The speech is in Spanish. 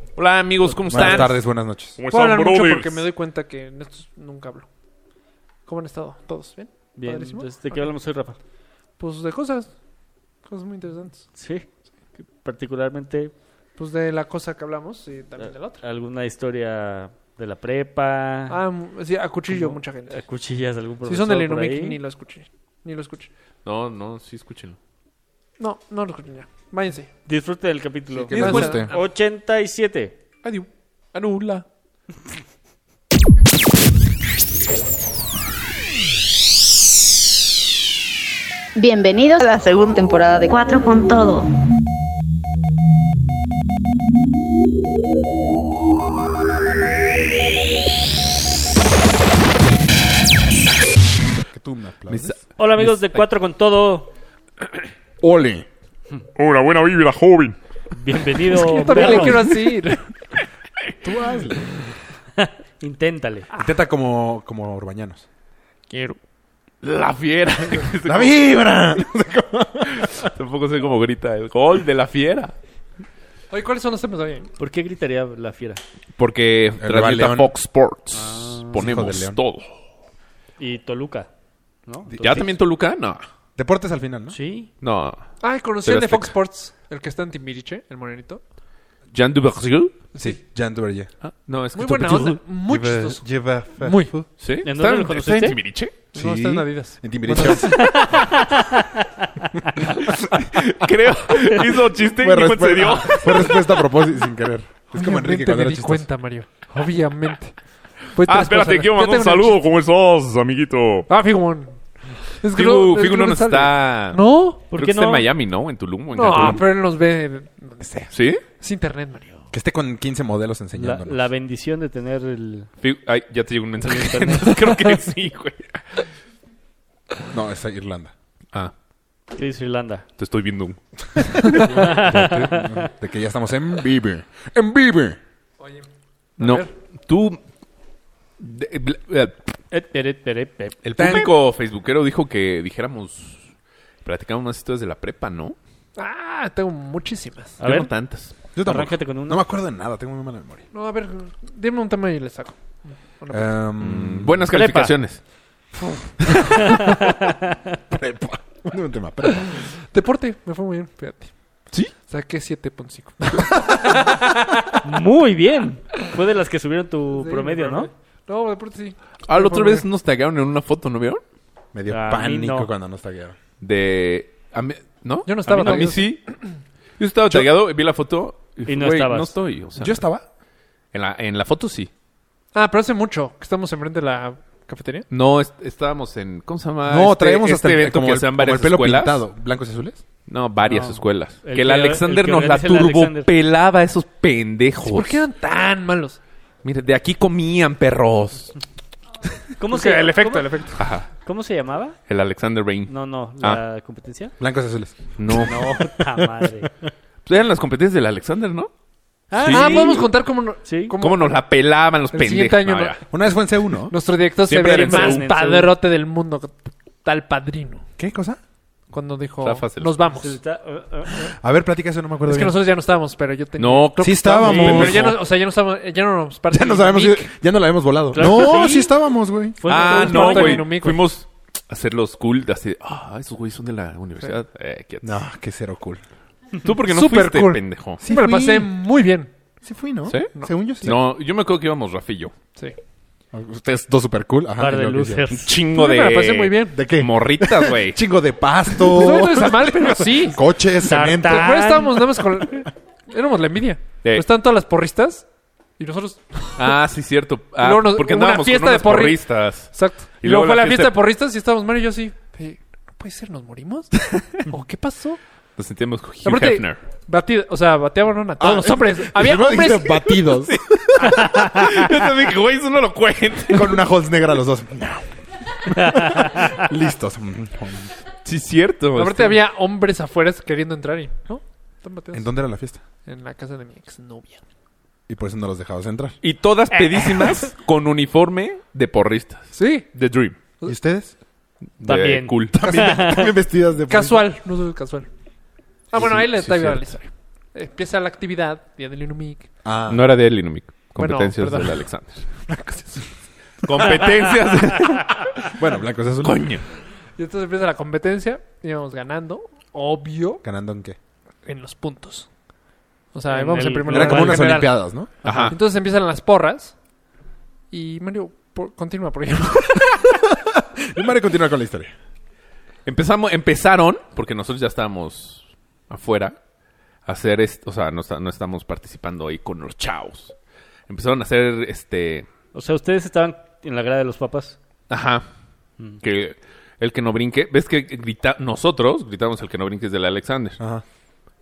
Hola amigos, ¿cómo están? Buenas tardes, buenas noches. ¿Cómo Puedo están, hablar mucho brothers? porque me doy cuenta que en estos nunca hablo. ¿Cómo han estado? ¿Todos bien? Bien, Padrísimo. ¿desde Ok. qué hablamos hoy, Rafa? Pues de cosas. Cosas muy interesantes. Sí. que Particularmente Pues de la cosa que hablamos y también de la otra. alguna historia de la prepa. Ah, mm, sí, a cuchillo ¿Cómo? mucha gente. eh, Cuchillas de algún Si profesor son del por Inumic, ahí. ni lo escuché. Ni lo escuché. No, no, sí, escúchenlo. No, no lo escuché ya. Váyanse. Disfruten el capítulo. Sí, que les Disculpa. guste. 87. Adiós. Anula. Bienvenidos a la segunda temporada de Cuatro con Todo. Que tú me aplaudes. Hola amigos de Cuatro con Todo. Ole. Hola, buena vibra, joven. Bienvenido. Yo también le perro. quiero decir. Tú hazle. Inténtale. Ah. Intenta como, como urbañanos. Quiero. La fiera. ¡La vibra! Tampoco sé cómo grita. El gol de la fiera. Oye, ¿cuáles son los temas de hoy? ¿Por qué gritaría la fiera? Porque rival transmite a León. Ah, Fox Sports. hijo de Ponemos León. todo. Y Toluca. ¿No? ¿Ya Toluca. también Toluca? No. Deportes al final, ¿no? Sí. No. Ah, conocí el Pero de Fox Azteca. Sports. El que está en Timbiriche, el morenito. Jean Dubergil. Sí, Jan Duverger. Ah, no, es que Muy tú- buena tú- onda. Muy chistoso. Lleva. lleva- Muy. ¿Sí? dónde ¿Está lo en- conociste? ¿Está en Timbiriche? No, Sí. está en Adidas. En Timbiriche. Creo. Hizo chiste y Fue, ni cuenta se respuesta- Ah. dio. fue respuesta a propósito y sin querer. Es como Enrique Obviamente cuando me era di chistoso. cuenta, Mario. Obviamente. Fue Ah, tres espérate, personas. quiero mandar Yo tengo un saludo. ¿Cómo estás, amiguito? chiste. Ah, Figumon. Es que Figu, es Figu que no nos sale. está... ¿No? Creo ¿Por qué que está en no? Miami, ¿no? En Tulum. o en No, Cancún. pero él nos ve. en- ¿Sí? Es internet, Mario. Que esté con 15 modelos La, enseñándonos. la bendición de tener el... Figu- Ay, ya te llegó un mensaje. Entonces, creo que sí, güey. No, es a Irlanda. Ah, ¿Qué dice Irlanda? te estoy viendo. un- De que ya estamos en vivo. ¡En vivo! Oye. No, ver. tú... de- bl- eh, Et, pere, pere, pe. El público facebookero dijo que dijéramos... Platicamos más historias de la prepa, ¿no? Ah, tengo muchísimas. A Yo no ver, tantas. Yo tampoco. arráncate con No una. me acuerdo de nada, tengo muy mala memoria. No, a ver, dime un tema y le saco. Eh. Una pregunta. Em, Buenas Prepa. calificaciones. prepa. Un tema, prepa. Deporte, me fue muy bien, fíjate. ¿Sí? Saqué 7.5. Muy bien. Fue de las que subieron tu Sí, promedio, ¿no? No, deporte sí. Ah, la otra Muy vez nos tagaron en una foto, ¿no vieron? Me dio A mí pánico no. cuando no está guiado. De... a mí- ¿No? Yo no estaba A mí, a también. mí sí. Yo estaba tagueado, vi la foto... Y fue, no "Güey, estabas". No estoy, o sea... Yo estaba. En la, en la foto sí. Ah, pero hace mucho que estamos enfrente de la cafetería. No, est- estábamos en... ¿Cómo se llama? No, este- traemos este hasta el, evento como, que el, se dan como varias el pelo escuelas. pintado. ¿Blancos y azules? No, varias No. escuelas. El que el que- Alexander el que nos la organiza el Alexander. turbopelaba a esos pendejos. Sí, ¿Por qué eran tan malos? Pues Mira, de aquí comían perros. ¿Cómo Es que el efecto, cómo- el efecto. Ajá. ¿Cómo se llamaba? El Alexander Rain. No, no, la competencia. Blancos y azules. No. No, ta madre. Pues eran las competencias del Alexander, ¿no? Ah, Ah, podemos contar cómo, no- Sí. cómo- ¿Cómo, nos la pelaban los El pendejos? Ah, siguiente año No, no. ya. Una vez fue en C1. nuestro director se Siempre ve el era en más Seúl. padrote del mundo. Tal padrino. ¿Qué cosa? Cuando dijo, Rafa se nos los- vamos. Se Es está- eh, eh, eh. A ver, platica eso, no me acuerdo que bien. nosotros ya no estábamos, pero yo tenía... No, creo Sí que estábamos. Pero pero ya no, o sea, ya no estábamos, ya no nos parte Ya no ni sabemos, mic. si- ya no la hemos volado. Claro no, que sí. sí. estábamos, güey. Fue Ah, un no, parte- güey. Inumic, güey. Fuimos a hacer los cool. Así, de, ah, esos güeyes son de la universidad. Eh, qué- No, qué cero cool. Tú porque no Súper fuiste, cool. pendejo. Sí, me la fui. pasé muy bien. Sí fui, ¿no? ¿Sí? Según yo sí. No, yo me acuerdo que íbamos Rafillo. Sí. Ustedes dos super cool. Ajá, Par y de lo que hicieron. Un losers. chingo Yo de... me la pasé muy bien. ¿De qué? Morritas, güey. Chingo de No, pasto. no está mal, pero sí. coches, cemento. Tarta. Pero estábamos nada más con... Éramos la envidia. Pero Estaban todas las porristas y nosotros... Ah, sí, cierto. Ah, luego nos- porque una andábamos fiesta con de unas porri- porristas. Exacto. Y Y luego luego fue la la fiesta fiesta- de porristas y estábamos Mario y yo así. eh, No puede ser, ¿nos morimos? ¿O qué pasó? Nos sentíamos Hugh Aparte, Hefner. Batid- o sea, bateaban a todos Ah, los hombres. Y Había primero dijiste hombres. batidos. Ah. Yo también dije, güey, eso no lo cuente. Con una Holz negra los dos. Listos. Mm, ¿En Pues Sí, cierto. este, Aparte, había hombres afuera queriendo entrar y. ¿No? Están bateados. dónde era la fiesta? En la casa de mi exnovia. Y por eso no los dejabas entrar. Y todas Eh. pedísimas con uniforme de porristas. Sí. The Dream. ¿Y ustedes? De También. Cool. También, también vestidas de Casual. No soy casual. Ah, bueno, Sí, ahí le sí, está bien cierto. la historia. Empieza la actividad, Día del Inumic. Ah, No era de Inumic. Bueno, Competencias perdón. del Alexander. Competencias. bueno, blancos es un Coño. Y entonces empieza la competencia, íbamos ganando, obvio, ¿Ganando en qué? en los puntos. O sea, En íbamos en el- primer Bueno, Era como en unas general. olimpiadas, ¿no? Ajá. Entonces empiezan las porras. Y Mario, por- continúa por ejemplo. Y Mario continúa con la historia. Empezamos, empezaron, porque nosotros ya estábamos afuera, a hacer esto, o sea, no, está- no estamos participando ahí con los chavos. Empezaron a hacer este, O sea, ustedes estaban en la grada de los papas. ajá, Mm. que el que no brinque, ves que grita, nosotros gritamos el que no brinque es del Alexander. Ajá.